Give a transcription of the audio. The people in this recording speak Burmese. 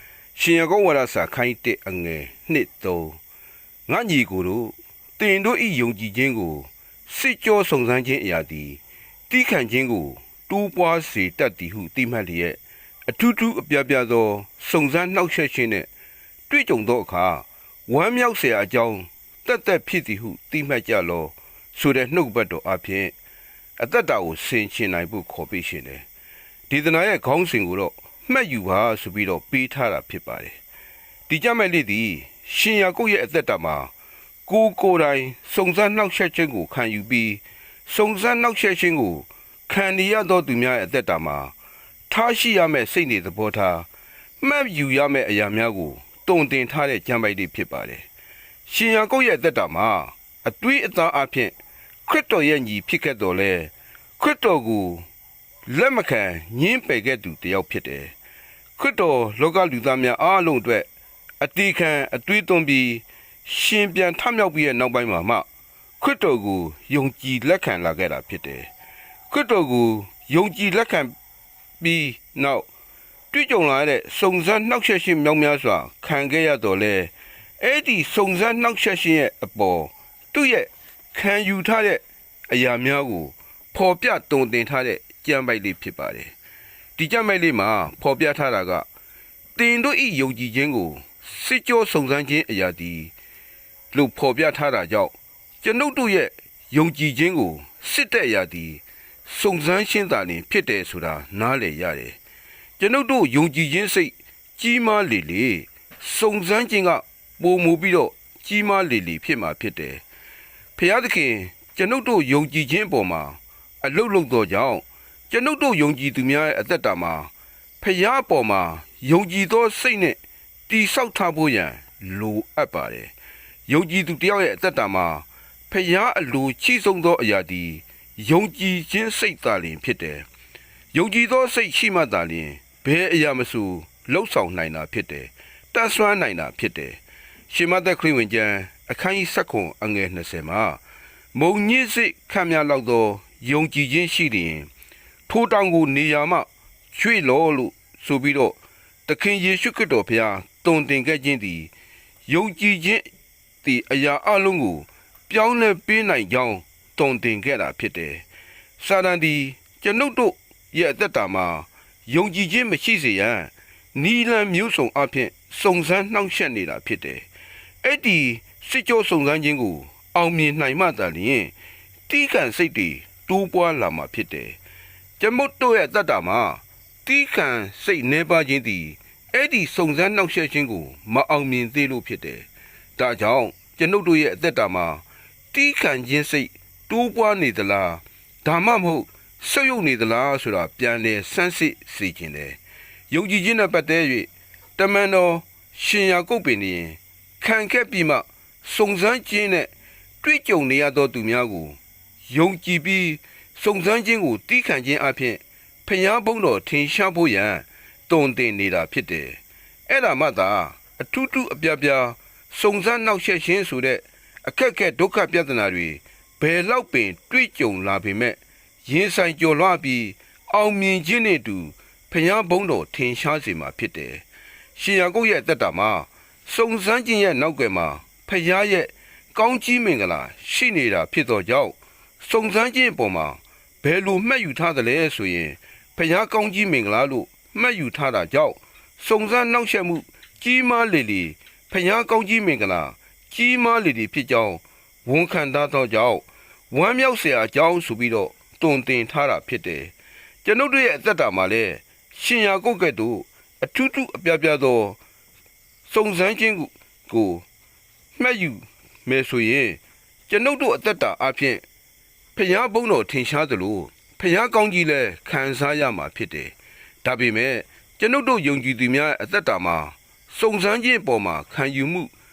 ။ရှင်ရကုန်းဝရစာခိုင်း1အငယ်1-3ငါညီကိုတို့တင်တို့ဤယုံကြည်ခြင်းကိုစစ်ကြောစုံစမ်းခြင်းအရာသည်တီးခန့်ခြင်းကိုတူးပွားစေတတ်သည်ဟုသိမှတ်လျက်အထူးထူးအပြပြသောစုံစမ်းနှောက်ယှက်ခြင်းနှင့်တွေ့ကြုံသောအခါဝမ်းမြောက်เสียအကြောင်းတက်တက်ဖြစ်သည်ဟုသိမှတ်ကြလောဆိုတဲ့နှုတ်ဘတ်တော်အဖြစ် အသက်တာကိုဆင်ခြင်နိုင်ဖို့ခေါ်ပေးရှင်တယ်ဒီသနာရဲ့ခေါင်းစဉ်ကိုတော့မှတ်ယူပါဆိုပြီးတော့ပေးထားတာဖြစ်ပါတယ်ဒီကြမဲ့လေးသည်ရှင်ယာကုတ်ရဲ့အသက်တာမှာကိုယ်ကိုယ်တိုင်စုံစမ်းနှောက်ယှက်ခြင်းကိုခံယူပြီးစုံစမ်းနှောက်ယှက်ခြင်းကိုခံရသောသူများရဲ့အသက်တာမှာထားရှိရမယ့်စိတ်နေသဘောထားမှတ်ယူရမယ့်အရာများကိုတုံတင်ထားတဲ့ကြံပိုက်လေးဖြစ်ပါတယ်ရှင်ယာကုတ်ရဲ့အသက်တာမှာအတွေးအသားအဖြစ် ခရစ်တော်ရဲ့ညီဖြစ်ခဲ့တော်လဲခရစ်တော်ကိုလက်မခံညင်းပယ်ခဲ့သူတယောက်ဖြစ်တယ်ခရစ်တော်လောကလူသားများအားလုံးအတွက်အတိခံအတွေးသွင်းပြီးရှင်ပြန်ထမြောက်ပြီးရဲ့နောက်ပိုင်းမှာမှခရစ်တော်ကိုယုံကြည်လက်ခံလာခဲ့တာဖြစ်တယ်ခရစ်တော်ကိုယုံကြည်လက်ခံပြီးနောက်တွေ့ကြုံလာတဲ့စုံစမ်းနှောက်ယှက်ခြင်းမြောက်များစွာခံခဲ့ရတော်လဲအဲ့ဒီစုံစမ်းနှောက်ယှက်ခြင်းရဲ့အပေါ်သူ့ရဲ့ ခံယူထားတဲ့အရာများကိုဖော်ပြတုံတင်ထားတဲ့ကြံပိုက်လေးဖြစ်ပါတယ်ဒီကြံပိုက်လေးမှာဖော်ပြထားတာကတင်တို့ဤယုံကြည်ခြင်းကိုစစ်ကြောစုံစမ်းခြင်းအရာဒီလို့ဖော်ပြထားတာကြောင့်ကျွန်ုပ်တို့ရဲ့ယုံကြည်ခြင်းကိုစစ်တဲ့အရာဒီစုံစမ်းရှင်းတာလင်ဖြစ်တယ်ဆိုတာနားလည်ရတယ်ကျွန်ုပ်တို့ယုံကြည်ခြင်းစိတ်ကြီးမားလေလေစုံစမ်းခြင်းကပုံမူပြီးတော့ကြီးမားလေလေဖြစ်မှာဖြစ်တယ် ဖျားသခင်ကျွန်ုပ်တို့ယုံကြည်ခြင်းအပေါ်မှာအလုတ်လုတ်သောကြောင့်ကျွန်ုပ်တို့ယုံကြည်သူများရဲ့အသက်တာမှာဖျားအပေါ်မှာယုံကြည်သောစိတ်နဲ့တိဆောက်ထားဖို့ရန်လိုအပ်ပါတယ်ယုံကြည်သူတစ်ယောက်ရဲ့အသက်တာမှာဖျားအလိုချိဆုံးသောအရာဒီယုံကြည်ခြင်းစိတ်သာလျှင်ဖြစ်တယ်ယုံကြည်သောစိတ်ရှိမှသာလျှင်ဘယ်အရာမဆိုလှုပ်ဆောင်နိုင်တာဖြစ်တယ်တတ်ဆွမ်းနိုင်တာဖြစ်တယ်ရှင်မသက်ခရစ်ဝင်ကျမ်း အခန်းကြီး7ခွန်အငယ်20မှာမုံညစ်စိတ်ခံများလောက်သောယုံကြည်ခြင်းရှိလျင်ထိုတောင်ကိုနေရာမှရွှေ့လောလို့ဆိုပြီးတော့သခင်ယေရှုခရစ်တော်ဖျားတုံတင်ခဲ့ခြင်းသည်ယုံကြည်ခြင်းသည်အရာအလုံးကို ပြောင်းလဲပေးနိုင်ကြောင်းတုံတင်ခဲ့တာဖြစ်တယ်။စာတန်ဒီကျွန်ုပ်တို့ရဲ့အသက်တာမှာယုံကြည်ခြင်းမရှိစေရန်နီလန်မျိုးစုံအဖြစ်စုံစမ်းနှောင့်ယှက်နေတာဖြစ်တယ်။အဲ့ဒီ စစ်ကြောစုံစမ်းခြင်းကိုအောင်မြင်နိုင်မှသာလျှင်တီးခံစိတ်တွေတိုးပွားလာမှာဖြစ်တယ်။ကျွန်ုပ်တို့ရဲ့အသက်တာမှာတီးခံစိတ်နှဲပါခြင်းသည်အဲ့ဒီစုံစမ်းနှောင့်ယှက်ခြင်းကိုမအောင်မြင်သေးလို့ဖြစ်တယ်။ဒါကြောင့်ကျွန်ုပ်တို့ရဲ့အသက်တာမှာတီးခံခြင်းစိတ်တိုးပွားနေသလားဒါမှမဟုတ်ဆုပ်ယုပ်နေသလားဆိုတာပြန်လည်စမ်းစစ်စေခြင်းတယ်။ယုံကြည်ခြင်းနဲ့ပတ်သက်၍တမန်တော်ရှင်ယာကုပ်ပင်ရင်ခံခဲ့ပြီးမှ စုံစမ်းခြင်းနဲ့တွေ့ကြုံနေရသောသူများကိုယုံကြည်ပြီးစုံစမ်းခြင်းကိုတီးခံခြင်းအပြင်ဖျားဘုံတော်ထင်ရှားဖို့ရန်တုံတင်နေတာဖြစ်တယ်။အဲ့ဒါမှသာအထူးထူးအပြပြစုံစမ်းနှောက်ယှက်ခြင်းဆိုတဲ့အခက်အခဲဒုက္ခပြဿနာတွေဘယ်လောက်ပင် တွေ့ကြုံလာပေမဲ့ရင်ဆိုင်ကြော်လွှားပြီးအောင်မြင်ခြင်းနဲ့အတူဖျားဘုံတော်ထင်ရှားစေမှာဖြစ်တယ်။ရှင်ရကုတ်ရဲ့အသက်တာမှာစုံစမ်းခြင်းရဲ့နောက်ွယ်မှာ ဖရာရဲ့ကောင်းကြီးမင်္ဂလာ ရှိနေတာဖြစ်သောကြောင့်စုံစမ်းခြင်းအပေါ်မှာဘယ်လိုမှတ်ယူထားသလဲဆိုရင်ဖရာကောင်းကြီးမင်္ဂလာလို့မှတ်ယူထားတာကြောင့်စုံစမ်းနှောက်ယှက်မှု ကြီးမားလေလေဖရာကောင်းကြီးမင်္ဂလာ ကြီးမားလေလေဖြစ်ကြောင်းဝန်ခံသားသောကြောင့်ဝမ်းမြောက်စရာအကြောင်းဆိုပြီးတော့တုံတင်ထားတာဖြစ်တယ်ကျွန်ုပ်တို့ရဲ့အသက်တာမှာလည်းရှင်ရာကုတ်ကဲ့သို့အထူးထူးအပြားပြားသောစုံစမ်းခြင်းကို မှတ်ယူမယ်ဆိုရင်ကျွန်ုပ်တို့အသက်တာအဖြစ်ဖျားဘုံတော်ထင်ရှားသလိုဖျားကောင်းကြီးလည်းခံစားရမှာဖြစ်တယ်။ဒါပေမဲ့ကျွန်ုပ်တို့ယုံကြည်သူများအသက်တာမှာစုံစမ်းခြင်းအပေါ်မှာခံယူမှု